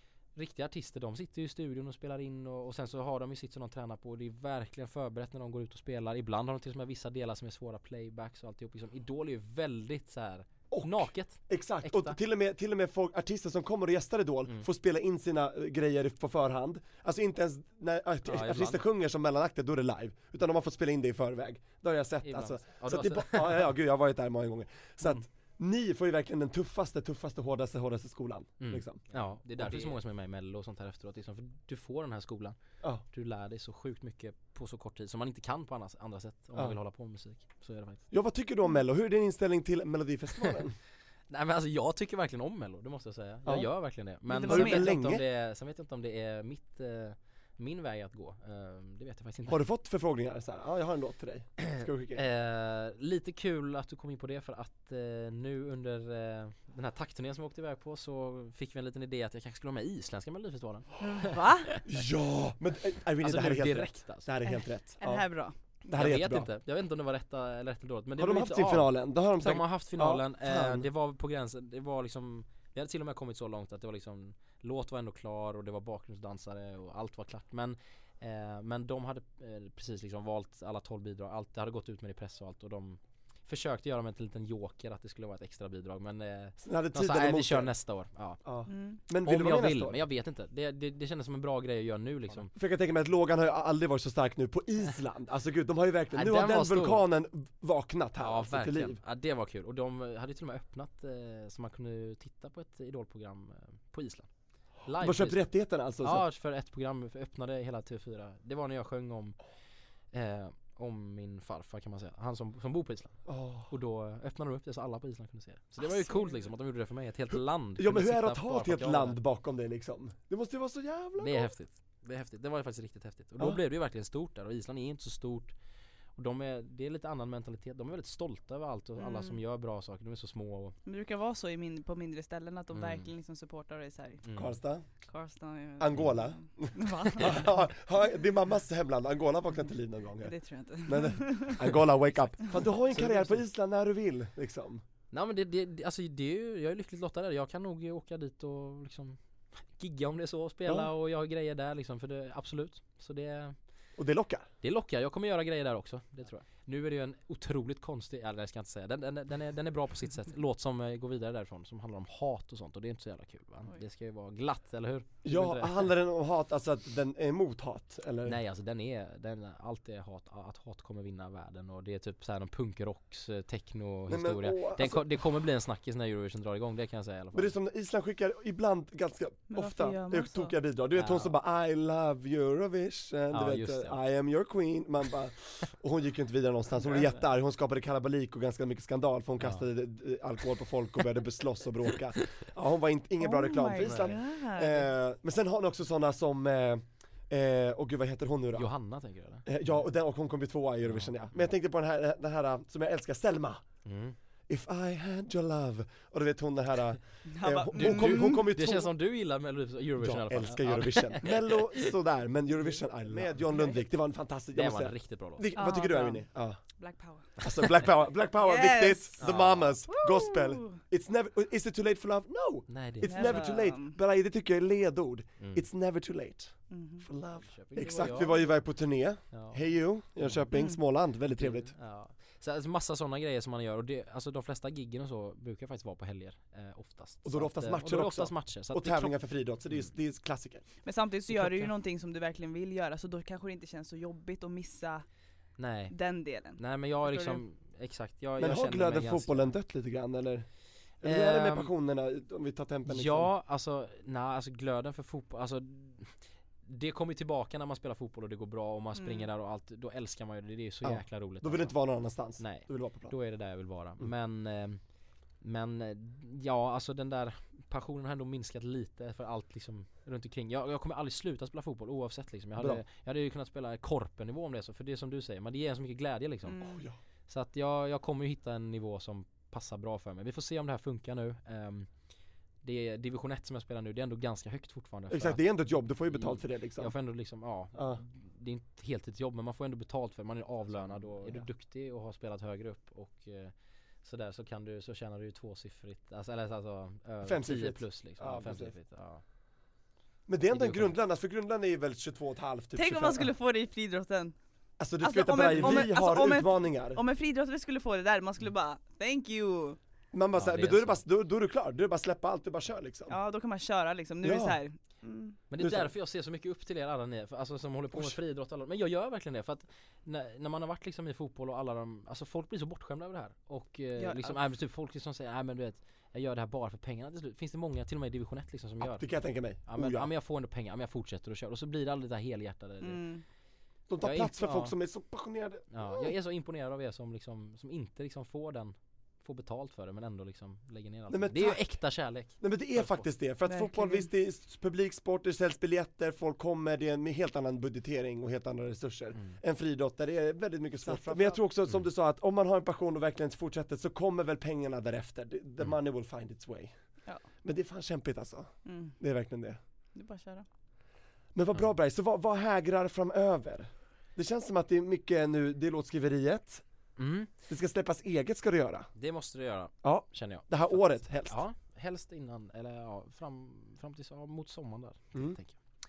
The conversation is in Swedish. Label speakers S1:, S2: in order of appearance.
S1: Riktiga artister de sitter ju i studion och spelar in och, och sen så har de ju sitt som de tränar på och det är verkligen förberett när de går ut och spelar Ibland har de till och med vissa delar som är svåra playbacks och alltihop liksom Idol är ju väldigt så här
S2: Och-
S1: naket
S2: Exakt,
S1: Äkta. Mm.
S2: och till och med, till och med folk, artister som kommer och gästar Idol får spela in sina eh, grejer på förhand Alltså inte ens när art-
S1: ibland.
S2: artister sjunger som mellanakter, då är det live Utan de har fått spela in det i förväg, det har jag sett
S1: Ibland.
S2: alltså
S1: Ja, du
S2: så att
S1: har
S2: det är ba-
S1: sett. Mm.
S2: ja, ja, ja, gud jag har varit där många gånger Så att ni får ju verkligen den tuffaste, tuffaste, hårdaste, hårdaste skolan
S1: Mm.
S2: liksom
S1: Ja, det är därför
S2: det-
S1: det är så många som är med i mello och sånt här efteråt liksom, för du får den här skolan
S2: Ja.
S1: Du lär dig så sjukt mycket på så kort tid som man inte kan på annars, andra sätt om
S2: Ja.
S1: man vill hålla på med musik Så är det faktiskt
S2: Ja vad tycker du om mello? Hur är din inställning till melodifestivalen?
S1: Nej men alltså jag tycker verkligen om mello, det måste jag säga. Jag
S2: Ja.
S1: gör verkligen det. Men
S3: det
S1: sen
S3: var
S1: vet,
S3: med
S1: jag inte
S2: länge.
S1: om det är, sen vet jag inte om det är mitt, eh, min väg att gå. Eh, det vet jag faktiskt inte.
S2: har du fått förfrågningar så här? ja jag har en låt till dig, ska du skicka in?
S1: Eh, lite kul att du kom in på det för att eh, nu under eh, den här tackturnén som jag åkte iväg på så fick vi en liten idé att jag kanske skulle vara med i Isländska melodifestivalen.
S3: va?
S2: Ja! Men eh, Irene
S1: Alltså
S2: det här är
S1: nu
S2: helt rätt
S1: direkt alltså.
S2: Det här är helt rätt
S3: Är det här bra?
S2: Det här är
S1: jag
S2: jättebra.
S1: vet inte, jag vet inte om det var rätta eller rätt eller dåligt men det
S2: Har de
S1: blev
S2: haft
S1: inte
S2: sin
S1: av.
S2: finalen? Då har de
S1: De
S2: sagt,
S1: har haft finalen,
S2: Ja,
S1: eh,
S2: fan.
S1: det var på gränsen, det var liksom Vi hade till och med kommit så långt att det var liksom Låt var ändå klar och det var bakgrundsdansare och allt var klart men eh, Men de hade eh, precis liksom valt alla 12 bidrag, allt, det hade gått ut med det i press och allt och de Försökte göra med en liten joker att det skulle vara ett extra bidrag men eh,
S2: sen hade
S1: De sa
S2: tiden
S1: "Nej, vi
S2: emot
S1: kör
S2: er."
S1: nästa år, ja.
S2: ja.
S3: Mm.
S2: Men vill
S1: Om
S2: du vara
S1: jag
S2: med
S1: vill,
S2: nästa
S1: men
S2: år?
S1: jag vet inte det, det, det kändes som en bra grej att göra nu liksom
S2: För jag kan tänka mig att lågan har ju aldrig varit så stark nu på Island, alltså gud de har ju verkligen,
S1: Nej,
S2: nu
S1: den
S2: har den
S1: var stor.
S2: vulkanen vaknat här
S1: Ja
S2: alltså, till
S1: verkligen,
S2: liv
S1: ja, det var kul och de hade ju till och med öppnat eh, så man kunde titta på ett idolprogram eh, på Island Live
S2: De
S1: på
S2: har köpt
S1: Island.
S2: rättigheterna alltså? så att-
S1: Ja, för ett program, för öppnade hela TV4 Det var när jag sjöng om eh, Om min farfar kan man säga, han som, som bor på Island
S2: Åh.
S1: Och då öppnade de upp det så alla på Island kunde se det Så det var ju coolt liksom att de gjorde det för mig, ett helt land
S2: Alltså, Ja men
S1: kunde
S2: hur är det
S1: sitta
S2: att
S1: bara
S2: ha ett
S1: för
S2: helt
S1: jag var
S2: land bakom dig liksom? Det måste ju vara så
S1: där.
S2: jävla
S1: Det är
S2: bra.
S1: häftigt Det är häftigt, det var ju faktiskt riktigt häftigt Och då
S2: Ja.
S1: blev det ju verkligen stort där och Island är inte så stort och de är, det är lite annan mentalitet, de är väldigt stolta över allt och alla
S3: Mm.
S1: som gör bra saker, de är så små och
S3: Det brukar vara så i min, på mindre ställen att de
S1: Mm.
S3: verkligen liksom supportar dig såhär.
S1: mm.
S2: Karlstad,
S3: Karlstad. eh,
S2: Angola?
S3: Va?
S2: Ja, ja, det är mammas hemland, Angola vaknade till liv någon gång
S3: Det tror jag inte.
S2: Men eh, Angola wake up! Fan du har ju en
S1: Så det
S2: karriär
S1: måste-
S2: på Island när du vill liksom
S1: Nej men det, det- det, alltså det är ju, jag är lyckligt lottad där. Jag kan nog åka dit och liksom gigga om det är så, och spela
S2: Ja.
S1: och jag har grejer där liksom för det, absolut. Så det,
S2: Och det lockar
S1: det lockar, jag kommer göra grejer där också, det tror jag. Nu är det ju en otroligt konstig, eller jag ska inte säga, den, den, den, är, den är bra på sitt sätt. Låt som eh, går vidare därifrån som handlar om hat och sånt och det är inte så jävla kul va? Det ska ju vara glatt, eller hur? Tycker du inte
S2: Ja,
S1: det?
S2: handlar den om hat, alltså att den är emot hat? Eller?
S1: Nej alltså den är, den, allt är hat, att hat kommer vinna världen och det är typ såhär någon punkrocks eh, techno-historia
S2: Nej, men, åh,
S1: Den
S2: alltså-
S1: ko- Det kommer bli en snackis när Eurovision drar igång, det kan jag säga i alla
S2: Men det är
S1: fall
S2: som när Island skickar ibland ganska
S3: Men varför gör
S2: ofta
S3: man så?
S2: tokiga bidrag, du vet hon
S1: Ja.
S2: som bara I love Eurovision,
S1: Ja,
S2: du
S1: just
S2: vet
S1: det.
S2: I am your queen, man bara Och hon gick ju inte vidare någonstans, hon blev jättearg, hon skapade kalabalik och ganska mycket skandal för hon
S1: Ja.
S2: kastade eh, alkohol på folk och började slåss och bråka Ja hon var inte, ingen bra
S3: Oh
S2: reklam
S3: my
S2: för Island
S3: God.
S2: eh, Men sen har hon också sådana som, eh, eh, och gud vad heter hon nu då?
S1: Johanna tänker du eller?
S2: Eh, Ja, och, den, och hon kom ju tvåa i Eurovision ja. Men jag tänkte på den här, den här som jag älskar, Selma
S1: Mm.
S2: If I had your love, och du vet hon den här, eh,
S3: Mm. Han bara,
S2: hon, hon, kom, hon kom ju
S1: Det
S2: två-
S1: känns som du gillar Mello- Eurovision i alla fall
S2: jag älskar
S1: Ja.
S2: Eurovision, mello sådär, men Eurovision I love. Med John Lundvik, det var en fantastisk,
S1: Det
S2: jag måste
S1: var en
S2: säga
S1: riktigt bra låt
S2: Vil- Vad tycker du Irene? Ja.
S3: Black power.
S2: Alltså black power, black power,
S3: Yes.
S2: viktigt! The
S1: Ja.
S2: mamas, gospel,
S3: Woo.
S2: it's never, is it too late for love? No!
S1: Nej det
S2: It's never too late, Bella det tycker jag är ledord,
S1: Mm.
S2: it's never too late for love
S1: Jönköping, det
S2: Exakt, vi var ju iväg på turné,
S1: Ja.
S2: hej jo, Jönköping, Småland, väldigt trevligt
S1: Ja. Så alltså massa sådana grejer som man gör och det, alltså de flesta giggen och så brukar faktiskt vara på helger eh, oftast
S2: Och då är det
S1: Så
S2: oftast
S1: eh,
S2: matcher
S1: och då är Mm. det
S2: också.
S1: oftast matcher så att
S2: Och
S1: det krock-
S2: tävlingar för friidrott, så det är ju det är klassiker
S3: Men samtidigt så
S1: Det
S3: gör du ju
S1: krockar.
S3: någonting som du verkligen vill göra så då kanske det inte känns så jobbigt att missa
S1: Nej,
S3: den delen.
S1: nej men jag är
S3: Förstår
S1: liksom, exakt jag,
S2: Men
S1: jag
S2: har
S1: känner
S2: glöden
S1: mig ganska-
S2: fotbollen dött lite grann eller? Eller hur är det med
S1: Ehm,
S2: passionerna, om vi tar tempen liksom?
S1: Ja, alltså, nej, alltså glöden för fotboll, alltså det kommer ju tillbaka när man spelar fotboll och det går bra och man
S3: Mm.
S1: springer där och allt, då älskar man ju det, det är så
S2: Ja,
S1: jäkla roligt alltså.
S2: Då vill du inte vara någon annanstans?
S1: Nej.
S2: Du vill vara på plan?
S1: Då är det där jag vill vara,
S2: Mm.
S1: men eh, Men eh, ja, alltså den där passionen har ändå minskat lite för allt liksom runt omkring Jag, jag kommer aldrig sluta spela fotboll oavsett liksom Jag hade,
S2: Bra.
S1: jag hade ju kunnat spela korpennivå om det är så, för det är som du säger, men det ger en så mycket glädje liksom
S3: Mm.
S2: Oh, ja.
S1: så att jag, jag kommer ju hitta en nivå som passar bra för mig. Vi får se om det här funkar nu. Ehm, det är division 1 som jag spelar nu, det är ändå ganska högt fortfarande. för
S2: Exakt,
S1: att
S2: det är ändå ett jobb, du får ju betalt för det liksom
S1: Jag får ändå liksom, ja.
S2: Ja.
S1: Det är inte ett heltidsjobb men man får ändå betalt för det. Man är avlönad och är du duktig och har spelat högre upp och eh, sådär så kan du, så tjänar du ju tvåsiffrigt, alltså, eller alltså över
S2: Femsiffrigt.
S1: 10 plus liksom.
S2: Ja,
S1: Ja,
S2: precis.
S1: femsiffrigt. Ja.
S2: Men det är ändå
S1: Det
S2: en
S1: är ju
S2: grundlön, alltså, för grundlön är ju väl 22,5 typ
S3: Tänk
S2: 25.
S3: om man skulle få det i friidrotten.
S2: Alltså du ska
S3: Alltså,
S2: veta
S3: om
S2: Brahe,
S3: en- om en-
S2: vi
S3: alltså,
S2: har
S3: om en-
S2: utmaningar
S3: Om en friidrottare skulle få det där, man
S2: Mm.
S3: skulle bara 'thank you'
S2: Man bara
S1: Ja,
S2: såhär,
S1: det
S2: men
S1: är
S2: då är det
S1: så.
S2: bara, då, då är du klar, då är det bara att släppa allt, du bara kör liksom
S3: Ja då kan man köra liksom, nu är det
S2: Ja.
S3: så här. Mm.
S1: Men det är
S2: Det är så.
S1: därför jag ser så mycket upp till er alla ni, för, alltså, som håller på med
S2: Oj.
S1: friidrott och alla, Men jag gör verkligen det för att när, när man har varit liksom i fotboll och alla de, alltså folk blir så bortskämda över det här Och eh,
S3: Ja,
S1: liksom,
S3: ja.
S1: nej, men typ folk som säger nej men du vet Jag gör det här bara för pengarna till slut Finns det många till och med i division 1 liksom som
S2: Ja,
S1: gör
S2: Det kan jag tänka mig,
S1: Ja men,
S2: oh,
S1: ja,
S2: ja.
S1: men jag får ändå pengar, ja, men jag fortsätter och kör och så blir det aldrig det här helhjärtade det-
S3: Mm.
S2: De tar
S1: jag är
S2: plats
S1: inte-
S2: för folk
S1: ja.
S2: som är så passionerade
S1: ja, Jag är så imponerad av er som liksom, som inte liksom får den Får betalt för det men ändå liksom lägger ner allt
S2: Nej, men
S1: Det är ju
S2: tack.
S1: äkta kärlek
S2: Nej men det är faktiskt det, för att
S3: Verkligen.
S2: fotboll visst det är publiksport, det säljs biljetter, folk kommer, det är en helt annan budgetering och helt andra resurser än friidrott där det är väldigt mycket svårt. Men jag tror också som du sa att om man har en passion och verkligen fortsätter så kommer väl pengarna därefter, the the money will find its way.
S3: Ja.
S2: Men det är fan kämpigt alltså,
S3: Mm.
S2: det är verkligen det.
S3: Det är bara att köra.
S2: Men vad bra Berg, så vad, vad hägrar framöver? Det känns som att det är mycket nu, det är låtskriveriet,
S1: mm.
S2: det ska släppas eget ska du göra.
S1: Det måste du göra,
S2: Ja,
S1: känner jag
S2: det här
S1: För att-
S2: året helst.
S1: Ja, helst innan, eller ja, fram, fram till, ja, mot sommaren där,
S2: Mm.
S1: tänker jag.